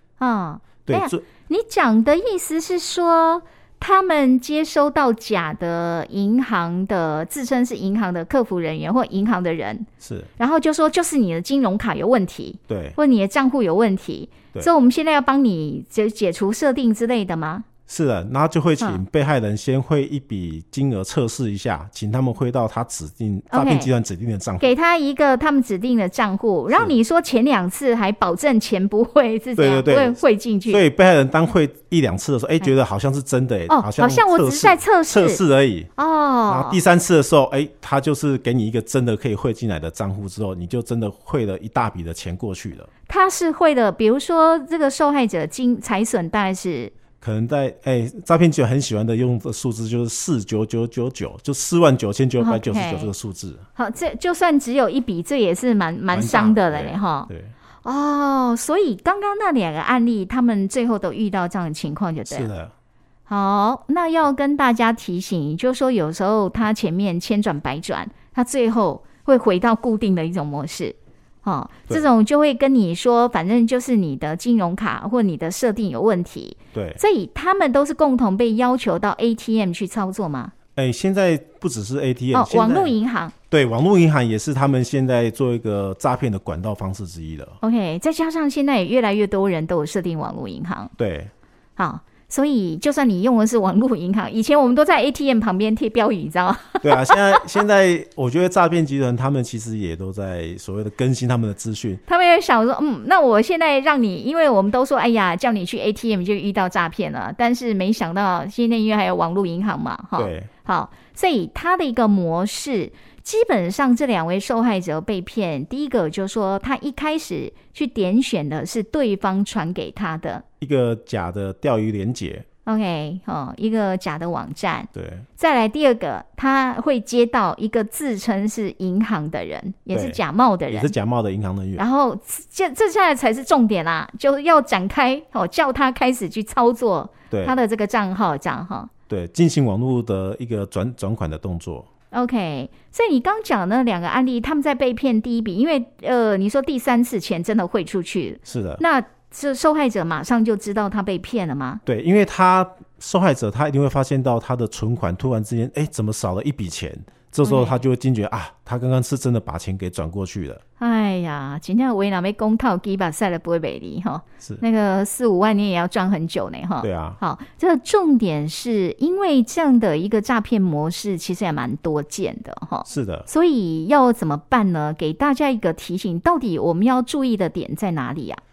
啊、对哎呀，最你讲的意思是说，他们接收到假的银行的自称是银行的客服人员或银行的人，是然后就说就是你的金融卡有问题，对。或你的账户有问题，对所以我们现在要帮你解解除设定之类的吗？是的，那就会请嗯被害人先汇一笔金额测试一下，请他们汇到他指定诈骗集团指定的账户。给他一个他们指定的账户，然后你说前两次还保证钱不会是怎样对对对会汇进去所以被害人当汇一两次的时候，哎、觉得好像是真的、哎、哦，好像好像我只是在测试测试而已。然后哦第三次的时候，哎、他就是给你一个真的可以汇进来的账户之后，你就真的汇了一大笔的钱过去了。他是会的。比如说这个受害者经财损大概是可能在哎，诈骗集团很喜欢的用的数字就是四九九九九，就四万九千九百九十九 OK 这个数字。好，这就算只有一笔，这也是蛮蛮蛮大伤的的嘞哈。对，哦，所以刚刚那两个案例，他们最后都遇到这样的情况，就对了是。的，好，那要跟大家提醒，就是说有时候它前面千转百转，它最后会回到固定的一种模式。哦，对这种就会跟你说，反正就是你的金融卡或你的设定有问题，对。所以他们都是共同被要求到 ATM 去操作嘛。哎、现在不只是 ATM，、哦，现网在络银行对，网络银行也是他们现在做一个诈骗的管道方式之一了。 ，OK，再加上现在也越来越多人都有设定网络银行，对，好，所以就算你用的是网络银行，以前我们都在 ATM 旁边贴标语，你知道吗？对啊，现在现在我觉得诈骗集团他们其实也都在所谓的更新他们的资讯。他们也想说，嗯，那我现在让你，因为我们都说，哎呀，叫你去 ATM 就遇到诈骗了，但是没想到现在因为还有网络银行嘛，哈，对，好，所以他的一个模式，基本上这两位受害者被骗，第一个就是说他一开始去点选的是对方传给他的一个假的钓鱼连结， ，OK，哦，一个假的网站，对再来第二个，他会接到一个自称是银行的人，也是对假冒的也人是，假冒的银行人员。然后这这下来才是重点啦，就是要展开哦，叫他开始去操作对他的这个账号，这样哈。对，进行网络的一个转转款的动作。 OK，所以你刚讲的那两个案例，他们在被骗第一笔，因为呃，你说第三次钱真的汇出去，是的，那这受害者马上就知道他被骗了吗？对，因为他受害者他一定会发现到他的存款突然之间，哎，怎么少了一笔钱？这时候他就会惊觉啊，他刚刚是真的把钱给转过去了。哎呀，今天维纳没公套鸡把赛了不会北离哈，是，那个四五万你也要赚很久呢哈。对啊，好，这个重点是因为这样的一个诈骗模式其实也蛮多见的哈，是的，所以要怎么办呢？给大家一个提醒，到底我们要注意的点在哪里呀、